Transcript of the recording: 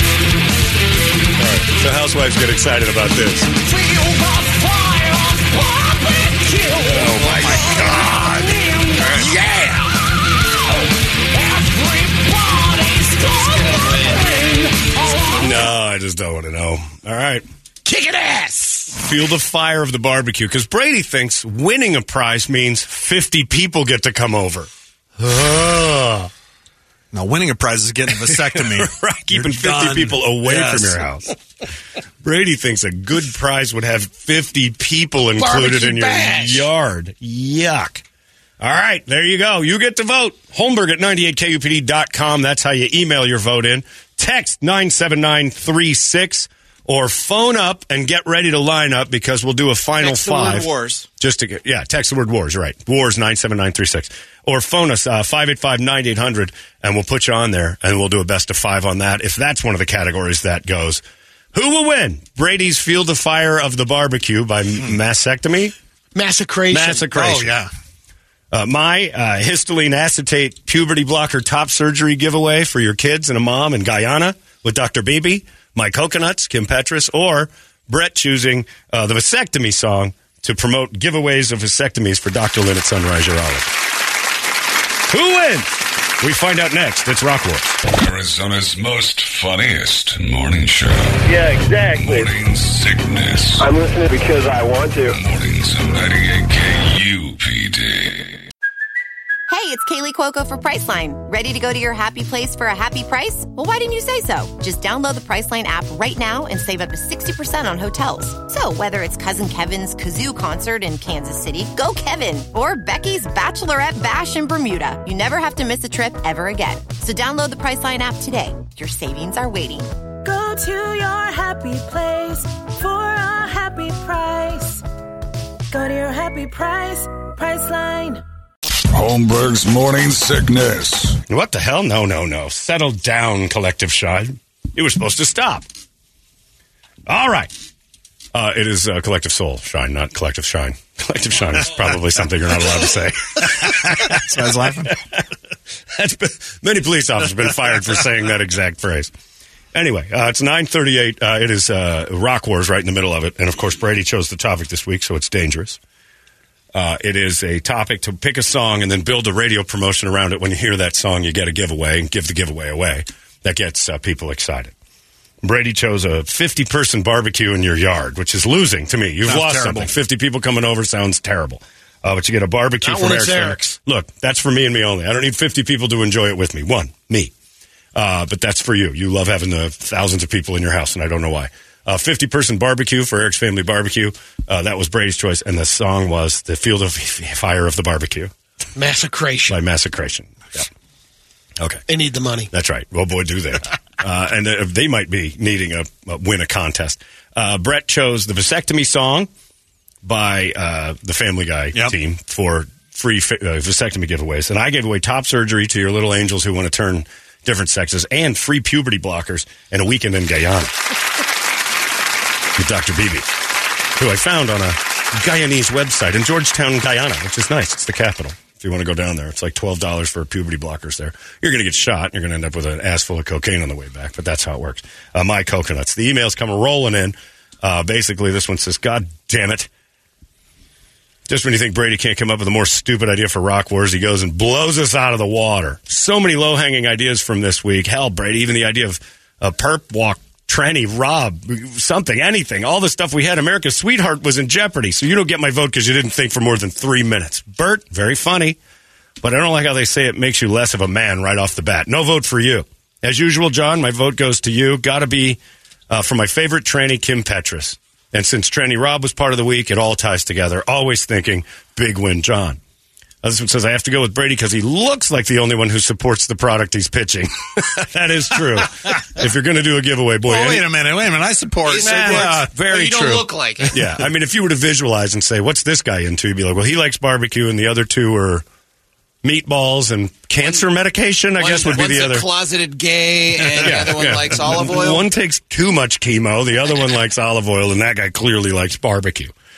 All right. So housewives get excited about this. Oh my god. Yeah. No, I just don't want to know. All right. Kicking ass. Feel the fire of the barbecue because Brady thinks winning a prize means 50 people get to come over. Ugh. Now, winning a prize is getting a vasectomy. Right, keeping You're 50 done. people away Yes. from your house. Brady thinks a good prize would have 50 people included Barbecue in your bash. yard. Yuck. All right, there you go. You get to vote. Holmberg at 98kupd.com. That's how you email your vote in. Text 97936 or phone up and get ready to line up because we'll do a final Text the word five. wars. Just to get, yeah, text the word wars, right. Wars 97936. Or phone us, uh, 585 9800, and we'll put you on there and we'll do a best of five on that. If that's one of the categories that goes, who will win? Brady's Field of Fire of the Barbecue by Hmm. Massectomy? Massacration. Massacration. Oh, yeah. Uh, my uh, histoline acetate puberty blocker top surgery giveaway for your kids and a mom in Guyana with Dr. Beebe, my coconuts, Kim Petras, or Brett choosing uh, the vasectomy song to promote giveaways of vasectomies for Dr. Lynn at Sunrise Urology. Who wins? We find out next. It's Rock Wars. Arizona's most funniest morning show. Yeah, exactly. Morning sickness. I'm listening because I want to. Mornings of 98 KUPD. Hey, it's Kaylee Cuoco for Priceline. Ready to go to your happy place for a happy price? Well, why didn't you say so? Just download the Priceline app right now and save up to 60% on hotels. So, whether it's Cousin Kevin's Kazoo concert in Kansas City, go Kevin, or Becky's Bachelorette Bash in Bermuda, you never have to miss a trip ever again. So, download the Priceline app today. Your savings are waiting. Go to your happy place for a happy price. Go to your happy price, Priceline. Holmberg's morning sickness. What the hell? No, no, no. Settle down, collective shy. You were supposed to stop. All right. Uh, it is uh, collective soul shine, not collective shine. Collective shine is probably something you're not allowed to say. So I was laughing. That's been, many police officers have been fired for saying that exact phrase. Anyway, uh, it's 938. Uh, it is uh, Rock Wars right in the middle of it. And, of course, Brady chose the topic this week, so it's dangerous. Uh, it is a topic to pick a song and then build a radio promotion around it. When you hear that song, you get a giveaway and give the giveaway away. That gets uh, people excited. Brady chose a 50 person barbecue in your yard, which is losing to me. You've Sounds lost terrible. something. 50 people coming over sounds terrible. Uh, but you get a barbecue Not from when it's Eric's. Eric's. Look, that's for me and me only. I don't need 50 people to enjoy it with me. One, me. Uh, but that's for you. You love having the thousands of people in your house, and I don't know why. A 50 person barbecue for Eric's Family Barbecue. Uh, that was Brady's choice, and the song was The Field of Fire of the Barbecue Massacration. by Massacration. Yeah. Okay. They need the money. That's right. Well, boy, do they. uh, and uh, they might be needing a, a win a contest. Uh, Brett chose the vasectomy song by uh, the Family Guy team for free fa- uh, vasectomy giveaways. And I gave away top surgery to your little angels who want to turn different sexes and free puberty blockers and a weekend in Guyana with Dr. Beebe, who I found on a Guyanese website in Georgetown, Guyana, which is nice. It's the capital. If you want to go down there, it's like twelve dollars for puberty blockers. There, you're going to get shot. and You're going to end up with an ass full of cocaine on the way back. But that's how it works. Uh, my coconuts. The emails come rolling in. Uh, basically, this one says, "God damn it." Just when you think Brady can't come up with a more stupid idea for Rock Wars, he goes and blows us out of the water. So many low hanging ideas from this week. Hell, Brady, even the idea of a perp walk, tranny, rob, something, anything. All the stuff we had. America's sweetheart was in jeopardy. So you don't get my vote because you didn't think for more than three minutes. Bert, very funny. But I don't like how they say it makes you less of a man right off the bat. No vote for you. As usual, John, my vote goes to you. Gotta be uh, for my favorite tranny, Kim Petras. And since Tranny Rob was part of the week, it all ties together. Always thinking, big win, John. Uh, This one says, I have to go with Brady because he looks like the only one who supports the product he's pitching. that is true. if you're going to do a giveaway, boy. Well, any- wait a minute, wait a minute. I support. Nah, nah, very true. yeah, I I mean, if you were to visualize and say, "What's this guy into?" You'd be like, "Well, he likes barbecue, and the other two are meatballs and cancer medication." I One- guess would be one's the a other. closeted gay, and the other one yeah. likes olive oil. One takes too much chemo. The other one likes olive oil, and that guy clearly likes barbecue.